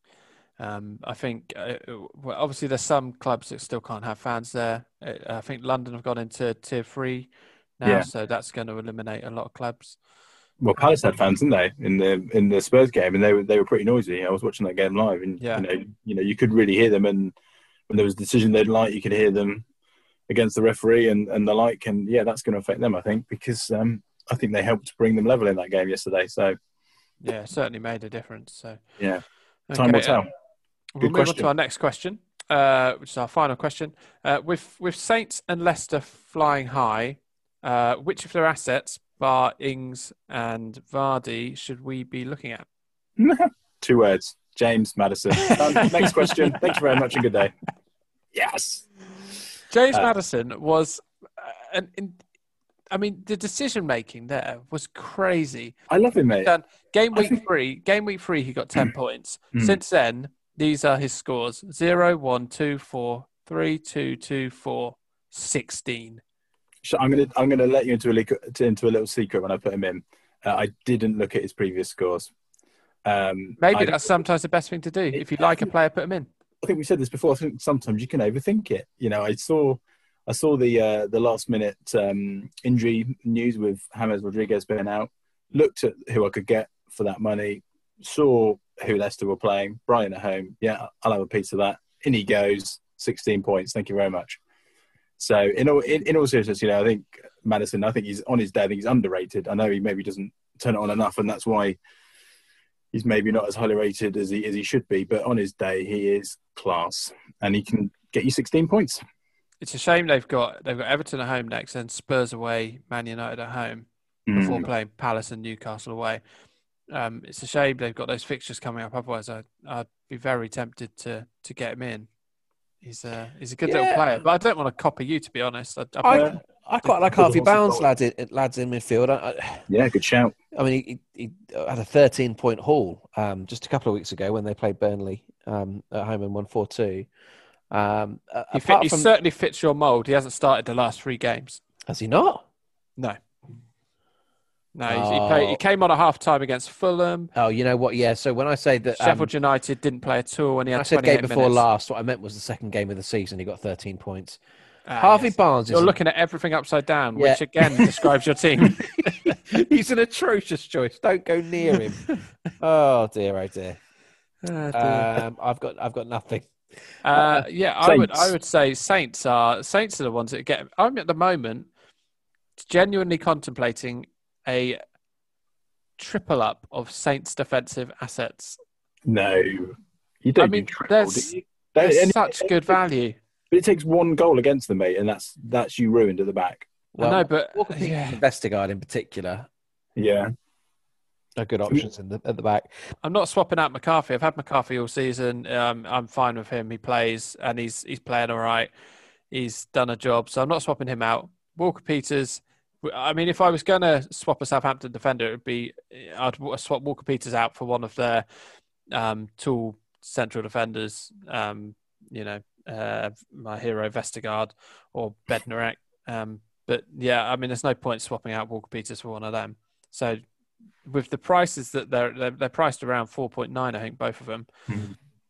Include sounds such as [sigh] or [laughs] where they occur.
Um, I think uh, well, obviously there's some clubs that still can't have fans there. Uh, I think London have gone into tier three now, Yeah. so that's going to eliminate a lot of clubs. well, Palace had fans, didn't they, in the in the Spurs game, and they were they were pretty noisy. I was watching that game live, and Yeah. you know, you know, you could really hear them. And when there was a decision they'd like, you could hear them against the referee and, and the like. And yeah, that's going to affect them, I think, because um, I think they helped bring them level in that game yesterday. So Yeah, it certainly made a difference. So yeah, time Okay, will uh, tell. We'll Good move on question. to our next question, uh, which is our final question. Uh, with with Saints and Leicester flying high, uh, which of their assets, bar Ings and Vardy, should we be looking at? Two words: James [laughs] Madison. Done. Next question. Thank you very much, and good day. Yes. James Uh, Madison was, uh, an, in, I mean, the decision making there was crazy. I love him, mate. Done. Game I week think- three, game week three, he got ten points. Mm. Since then, these are his scores: zero, one, two, four, three, two, two, four, sixteen. Sh- I'm gonna I'm gonna let you into a little, into a little secret when I put him in. Uh, I didn't look at his previous scores. Um, Maybe I, that's sometimes the best thing to do. It- If you like a player, put him in. I think we said this before. I think sometimes you can overthink it. You know, I saw I saw the uh, the last minute um, injury news with James Rodriguez being out. Looked at who I could get for that money. Saw who Leicester were playing. Brighton at home. Yeah, I'll have a piece of that. In he goes. 16 points. Thank you very much. So in all in, in all seriousness, you know, I think Madison. I think he's on his day. I think he's underrated. I know he maybe doesn't turn it on enough, and that's why he's maybe not as highly rated as he as he should be, but on his day he is class, and he can get you 16 points. It's a shame they've got they've got Everton at home next, then Spurs away, Man United at home before Mm. playing Palace and Newcastle away. Um, it's a shame they've got those fixtures coming up. Otherwise, I, I'd be very tempted to to get him in. He's a he's a good little Yeah. player, but I don't want to copy you to be honest. I, I, I, I quite like Good Harvey horse Barnes, as well. lads in, lads in midfield. I, I- Yeah, good shout. I mean, he, he he had a 13 point haul um, just a couple of weeks ago when they played Burnley um, at home and won 4 2. Um, a- He, fit, apart he from, certainly fits your mold. He hasn't started the last three games. has he not? No. No, he, he, played, Oh. he came on at half time against Fulham. Oh, you know what? Yeah. So when I say that, um, Sheffield United didn't play at all, and he had I said 28 game before minutes. last. What I meant was the second game of the season. He got 13 points. Ah, Harvey yes. Barnes is You're looking at everything upside down, Yeah. which again describes your [laughs] team. He's an atrocious choice. Don't go near him. oh dear, oh dear. Oh, Um, I've got, I've got nothing. Uh, yeah, I would. I Saints. would say Saints are Saints are the ones that get. I'm at the moment genuinely contemplating a triple up of Saints defensive assets. No, you don't. I mean, do triple, there's- do you? They- They're and- such good value. But it takes one goal against them, mate, and that's that's you ruined at the back. I know, but Walker Peters yeah, and Vestergaard in particular Yeah, are good options in the, at the back. I'm not swapping out McCarthy. I've had McCarthy all season. Um, I'm fine with him. He plays and he's he's playing all right. He's done a job, so I'm not swapping him out. Walker Peters. w- I mean, if I was gonna swap a Southampton defender, it would be I'd wa- swap Walker Peters out for one of their um, tall central defenders. Um, you know, uh, my hero Vestergaard or Bednarek. Um, but yeah, I mean, there's no point swapping out Walker Peters for one of them. So with the prices that they're they're, they're priced around 4.9 i think both of them Mhm.